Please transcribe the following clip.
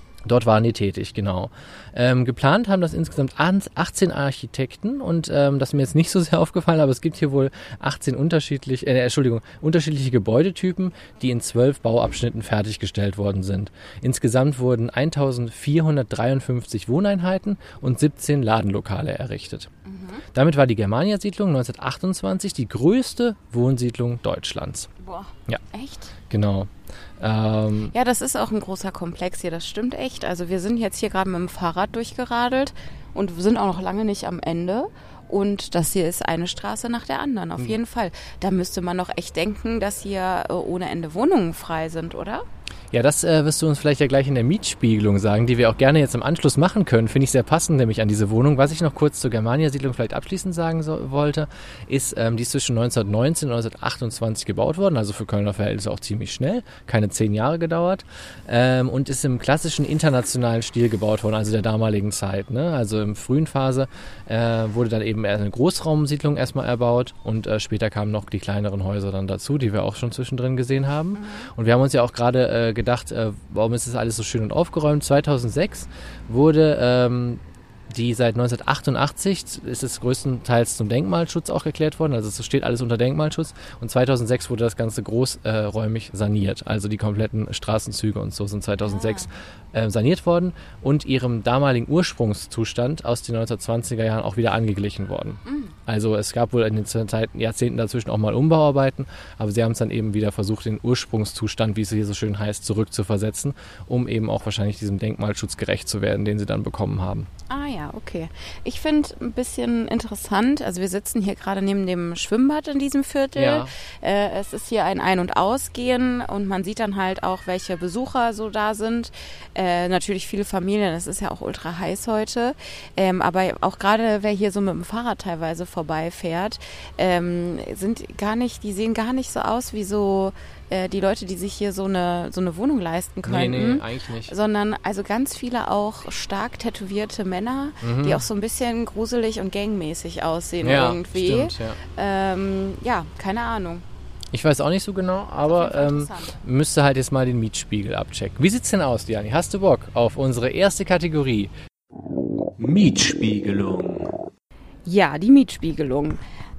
Dort waren die tätig, genau. Ähm, geplant haben das insgesamt 18 Architekten und ähm, das ist mir jetzt nicht so sehr aufgefallen, aber es gibt hier wohl 18 unterschiedlich, äh, Entschuldigung, unterschiedliche Gebäudetypen, die in zwölf Bauabschnitten fertiggestellt worden sind. Insgesamt wurden 1453 Wohneinheiten und 17 Ladenlokale errichtet. Mhm. Damit war die Germania-Siedlung 1928 die größte Wohnsiedlung Deutschlands. Boah, ja. echt? Genau. Ähm, ja, das ist auch ein großer Komplex hier, das stimmt echt. Also wir sind jetzt hier gerade mit dem Fahrrad durchgeradelt und sind auch noch lange nicht am Ende. Und das hier ist eine Straße nach der anderen, auf mhm. jeden Fall. Da müsste man doch echt denken, dass hier äh, ohne Ende Wohnungen frei sind, oder? Ja, das äh, wirst du uns vielleicht ja gleich in der Mietspiegelung sagen, die wir auch gerne jetzt im Anschluss machen können. Finde ich sehr passend, nämlich an diese Wohnung. Was ich noch kurz zur Germania-Siedlung vielleicht abschließend sagen so, wollte, ist, ähm, die ist zwischen 1919 und 1928 gebaut worden, also für Kölner Verhältnisse auch ziemlich schnell, keine zehn Jahre gedauert ähm, und ist im klassischen internationalen Stil gebaut worden, also der damaligen Zeit. Ne? Also im frühen Phase äh, wurde dann eben eine Großraumsiedlung erstmal erbaut und äh, später kamen noch die kleineren Häuser dann dazu, die wir auch schon zwischendrin gesehen haben. Mhm. Und wir haben uns ja auch gerade äh, gedacht, äh, warum ist das alles so schön und aufgeräumt? 2006 wurde ähm, die seit 1988 ist es größtenteils zum Denkmalschutz auch erklärt worden. Also es steht alles unter Denkmalschutz. Und 2006 wurde das Ganze großräumig äh, saniert. Also die kompletten Straßenzüge und so sind 2006 ah. äh, saniert worden und ihrem damaligen Ursprungszustand aus den 1920er Jahren auch wieder angeglichen worden. Mhm. Also es gab wohl in den Zeiten, Jahrzehnten dazwischen auch mal Umbauarbeiten, aber sie haben es dann eben wieder versucht, den Ursprungszustand, wie es hier so schön heißt, zurückzuversetzen, um eben auch wahrscheinlich diesem Denkmalschutz gerecht zu werden, den sie dann bekommen haben. Ah ja, okay. Ich finde ein bisschen interessant, also wir sitzen hier gerade neben dem Schwimmbad in diesem Viertel. Ja. Äh, es ist hier ein Ein- und Ausgehen und man sieht dann halt auch, welche Besucher so da sind. Äh, natürlich viele Familien, es ist ja auch ultra heiß heute. Ähm, aber auch gerade wer hier so mit dem Fahrrad teilweise vorbeifährt, ähm, sind gar nicht, die sehen gar nicht so aus wie so äh, die Leute, die sich hier so eine, so eine Wohnung leisten könnten. Nee, nee, eigentlich nicht. Sondern also ganz viele auch stark tätowierte Männer, mhm. die auch so ein bisschen gruselig und gangmäßig aussehen ja, irgendwie. Stimmt, ja. Ähm, ja, keine Ahnung. Ich weiß auch nicht so genau, aber ähm, müsste halt jetzt mal den Mietspiegel abchecken. Wie sieht's denn aus, Diani? Hast du Bock auf unsere erste Kategorie? Mietspiegelung. Ja, die Mietspiegelung.